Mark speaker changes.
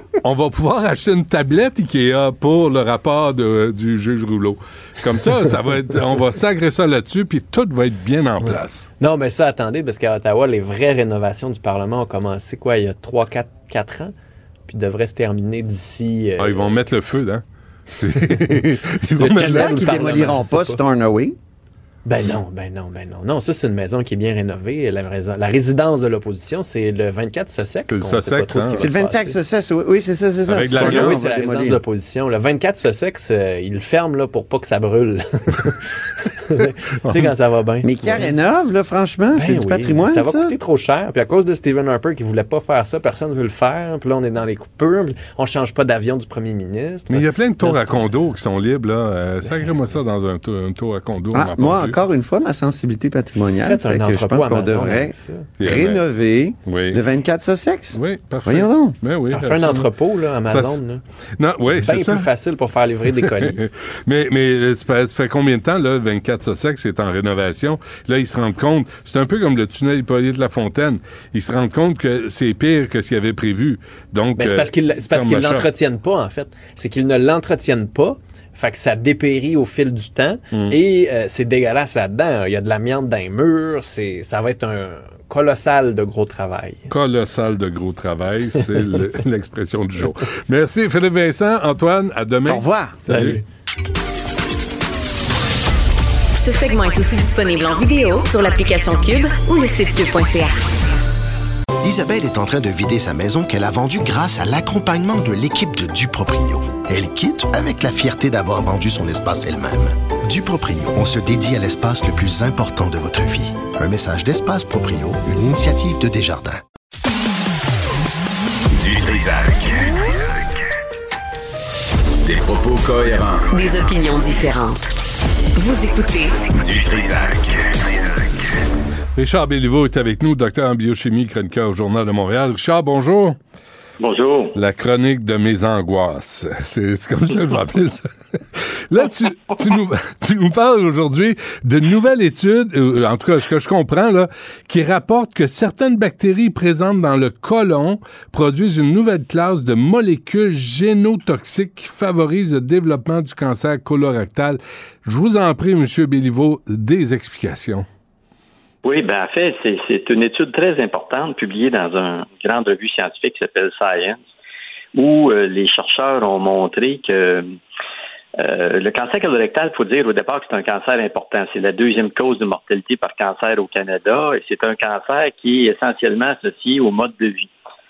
Speaker 1: on va pouvoir acheter une tablette Ikea pour le rapport de- du juge Rouleau. Comme ça, ça va être, on va s'agréer ça là-dessus, puis tout va être bien en place.
Speaker 2: Non, mais ça, attendez, parce qu'à Ottawa, les vraies rénovations du Parlement ont commencé, quoi, il y a 3, 4, 4 ans, puis devraient se terminer d'ici... euh,
Speaker 1: Ah, ils vont mettre le feu, hein? ils
Speaker 2: Le
Speaker 1: vont mettre
Speaker 3: J'espère
Speaker 2: le
Speaker 3: qu'ils démoliront
Speaker 2: je sais
Speaker 3: pas Stornoway.
Speaker 2: Ben non, ben non, ben non. Non, ça, c'est une maison qui est bien rénovée. La, raison- la résidence de l'opposition, c'est le 24 Sussex.
Speaker 1: C'est le
Speaker 2: qu'on sait pas
Speaker 1: Sussex,
Speaker 2: trop ce
Speaker 1: hein?
Speaker 2: qui va
Speaker 3: C'est le
Speaker 2: se
Speaker 3: 25
Speaker 2: passer.
Speaker 3: Sussex, oui, oui, c'est ça, c'est ça.
Speaker 1: Avec
Speaker 3: C'est
Speaker 1: la
Speaker 2: oui, c'est la résidence de l'opposition. Le 24 Sussex, euh, il le ferme là, pour pas que ça brûle. tu sais, quand ça va bien.
Speaker 3: Mais qui la rénove, là, franchement, c'est
Speaker 2: Ben
Speaker 3: du patrimoine,
Speaker 2: ça
Speaker 3: ça?
Speaker 2: va coûter trop cher. Puis à cause de Stephen Harper qui voulait pas faire ça, personne ne veut le faire. Puis là, on est dans les coupures. On change pas d'avion du premier ministre.
Speaker 1: Mais il y a plein de tours
Speaker 2: Là,
Speaker 1: à condo qui sont libres, là. Euh, Sacrez-moi ça dans un, tour- un tour à condo. on
Speaker 3: Ah, moi. Encore une fois, ma sensibilité patrimoniale
Speaker 2: Faites
Speaker 3: fait
Speaker 2: un
Speaker 3: que je
Speaker 2: entrepôt
Speaker 3: pense qu'on
Speaker 2: Amazon
Speaker 3: devrait rénover
Speaker 1: Oui.
Speaker 3: le 24 Sussex.
Speaker 1: Oui, parfait.
Speaker 3: Voyons donc.
Speaker 1: Ben oui,
Speaker 2: T'en fais un entrepôt, là, Amazon. Là.
Speaker 1: Non, oui,
Speaker 2: C'est
Speaker 1: c'est
Speaker 2: bien
Speaker 1: ça.
Speaker 2: plus facile pour faire livrer des colis.
Speaker 1: mais mais euh, ça fait, ça fait combien de temps, là, 24 Sussex est en rénovation? Là, ils se rendent compte, c'est un peu comme le tunnel Hippolyte Lafontaine. Ils se rendent compte que c'est pire que ce qu'ils avaient prévu. Donc,
Speaker 2: Ben, c'est
Speaker 1: euh,
Speaker 2: parce qu'ils c'est parce qu'ils
Speaker 1: le shop.
Speaker 2: l'entretiennent pas, en fait. C'est qu'ils ne l'entretiennent pas. Fait que ça dépérit au fil du temps.
Speaker 1: Hmm.
Speaker 2: Et euh, c'est dégueulasse là-dedans. Il y a de l'amiante dans les murs. C'est, ça va être un colossal de gros travail.
Speaker 1: Colossal de gros travail, c'est le- l'expression du jour. Merci, Philippe Vincent. Antoine, à demain.
Speaker 3: Au revoir.
Speaker 1: Salut.
Speaker 4: Ce segment est aussi disponible en vidéo sur l'application Cube ou le site cube.ca.
Speaker 5: Isabelle est en train de vider sa maison qu'elle a vendue grâce à l'accompagnement de l'équipe de Duproprio. Elle quitte avec la fierté d'avoir vendu son espace elle-même. Duproprio, on se dédie à l'espace le plus important de votre vie. Un message d'Espace Proprio, une initiative de Desjardins.
Speaker 6: Du Trisac. Des propos cohérents.
Speaker 4: Des opinions différentes. Vous écoutez
Speaker 6: Du Trisac.
Speaker 1: Richard Béliveau est avec nous, docteur en biochimie, chroniqueur au Journal de Montréal. Richard, bonjour.
Speaker 7: Bonjour.
Speaker 1: La chronique de mes angoisses. C'est comme ça que je appeler ça. Là, tu, tu, nous, tu nous parles aujourd'hui de nouvelles études, euh, en tout cas, ce que je comprends, là, qui rapportent que certaines bactéries présentes dans le côlon produisent une nouvelle classe de molécules génotoxiques qui favorisent le développement du cancer colorectal. Je vous en prie, M. Béliveau, des explications.
Speaker 7: Oui, ben en fait, c'est- une étude très importante publiée dans un- une grande revue scientifique qui s'appelle Science, où euh, les chercheurs ont montré que euh, le cancer colorectal, il faut dire au départ que c'est un cancer important. C'est la deuxième cause de mortalité par cancer au Canada et c'est un cancer qui est essentiellement associé au mode de vie.